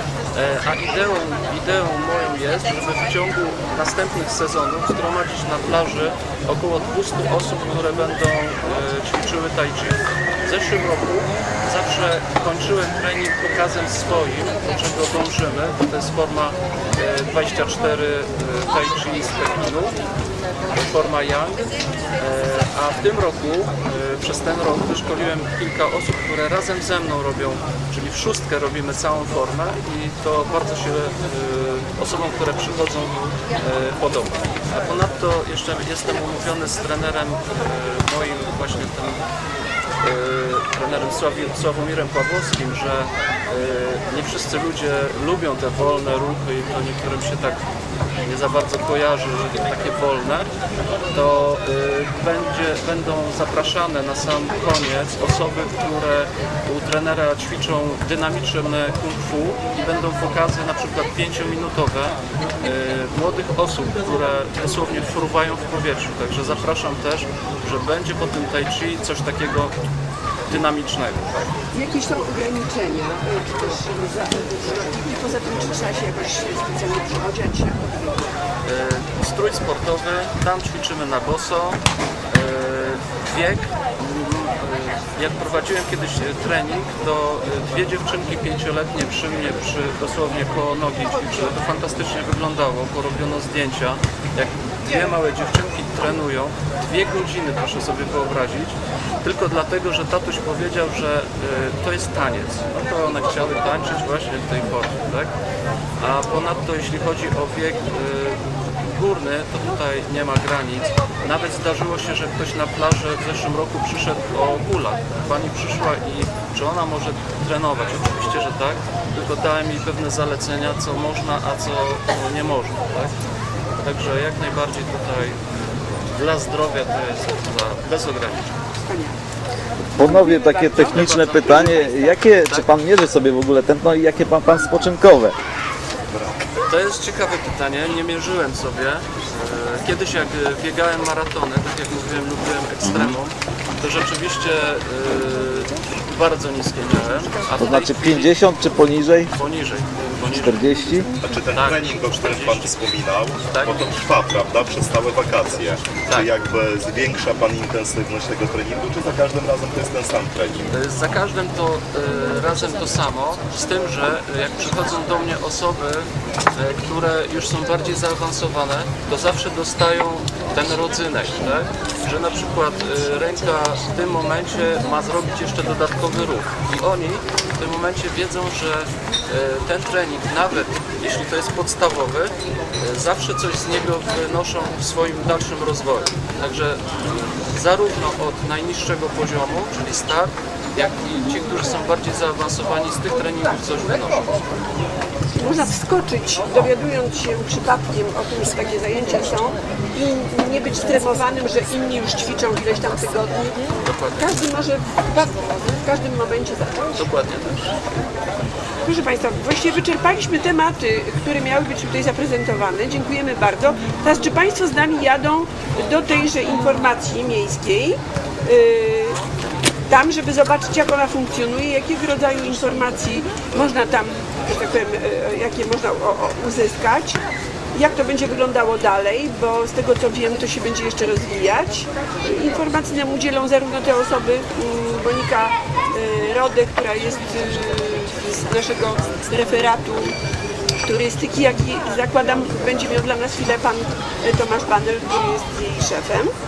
E, a ideą, ideą moją jest, żeby w ciągu następnych sezonów zgromadzić na plaży około 200 osób, które będą e, ćwiczyły tai chi. Zeszłym roku zawsze kończyłem trening pokazem swoim, do czego dążymy. To jest forma e, 24 e, Tai Chi z forma Yang. E, A w tym roku, e, przez ten rok wyszkoliłem kilka osób, które razem ze mną robią, czyli w szóstkę robimy całą formę i to bardzo się e, osobom, które przychodzą e, podoba. A ponadto jeszcze jestem umówiony z trenerem e, moim właśnie tym e, trenerem Sławi- Sławomirem Pawłowskim, że e, nie wszyscy ludzie lubią te wolne ruchy i to niektórym się tak nie za bardzo kojarzy, że takie wolne, to e, będzie, będą zapraszane na sam koniec osoby, które u trenera ćwiczą dynamiczne kung fu i będą pokazy na przykład pięciominutowe e, młodych osób, które dosłownie fruwają w powietrzu. Także zapraszam też, że będzie po tym tai chi coś takiego dynamicznego. Tak? Jakieś są ograniczenia, y, czy też za, poza tym, czy trzeba się jakoś specjalnie przyodziać? Strój sportowy, tam ćwiczymy na boso. E, Wiek, e, jak prowadziłem kiedyś e, trening, to e, dwie dziewczynki pięcioletnie przy mnie, przy, dosłownie po nogi ćwiczyły. To fantastycznie wyglądało, porobiono zdjęcia, jak dwie małe dziewczynki trenują, dwie godziny proszę sobie wyobrazić, tylko dlatego, że tatuś powiedział, że e, to jest taniec. No to one chciały tańczyć właśnie w tej formie, tak? A ponadto jeśli chodzi o wiek e, górny, to tutaj nie ma granic. Nawet zdarzyło się, że ktoś na plaży w zeszłym roku przyszedł o kulach. Pani przyszła i czy ona może trenować? Oczywiście, że tak, tylko dałem jej pewne zalecenia, co można, a co nie można. Tak? Także jak najbardziej tutaj dla zdrowia to jest za, bez ograniczeń. Ponownie takie techniczne pytanie. Jakie, czy Pan mierzy sobie w ogóle tętno i jakie ma Pan spoczynkowe? To jest ciekawe pytanie, nie mierzyłem sobie. E, Kiedyś jak e, biegałem maratony, tak jak mówiłem, lubiłem ekstremum, to rzeczywiście e, bardzo niskie miałem, a w To tej znaczy chwili 50 czy poniżej? poniżej, poniżej. 40? Znaczy ten Tak. trening, o którym Pan wspominał, Tak. bo to trwa, prawda, przez całe wakacje. Tak. Czy jakby zwiększa Pan intensywność tego treningu, czy za każdym razem to jest ten sam trening? E, Za każdym to e, razem to samo, z tym, że e, jak przychodzą do mnie osoby, e, które już są bardziej zaawansowane, to zawsze dostają ten rodzynek, tak? że na przykład e, ręka w tym momencie ma zrobić jeszcze dodatkowy ruch i oni w tym momencie wiedzą, że ten trening, nawet jeśli to jest podstawowy, e, zawsze coś z niego wynoszą w swoim dalszym rozwoju. Także zarówno od najniższego poziomu, czyli start, jak i ci, którzy są bardziej zaawansowani z tych treningów coś wynoszą. można wskoczyć, dowiadując się przypadkiem o tym, że takie zajęcia są i nie być stremowanym, że inni już ćwiczą ileś tam tygodni. Każdy może w, w każdym momencie zacząć. Dokładnie tak. Proszę Państwa, właściwie wyczerpaliśmy tematy, które miały być tutaj zaprezentowane. Dziękujemy bardzo. Teraz czy Państwo z nami jadą do tejże informacji miejskiej? Yy, tam, żeby zobaczyć jak ona funkcjonuje, jakiego rodzaju informacji można tam, że tak powiem, yy, jakie można uzyskać. Jak to będzie wyglądało dalej, bo z tego co wiem, to się będzie jeszcze rozwijać. Informacji nam udzielą zarówno te osoby, mm, Monika y, Rodek, która jest y, naszego referatu turystyki, jak i zakładam, będzie miał dla nas chwilę pan Tomasz Banel, który jest jej szefem.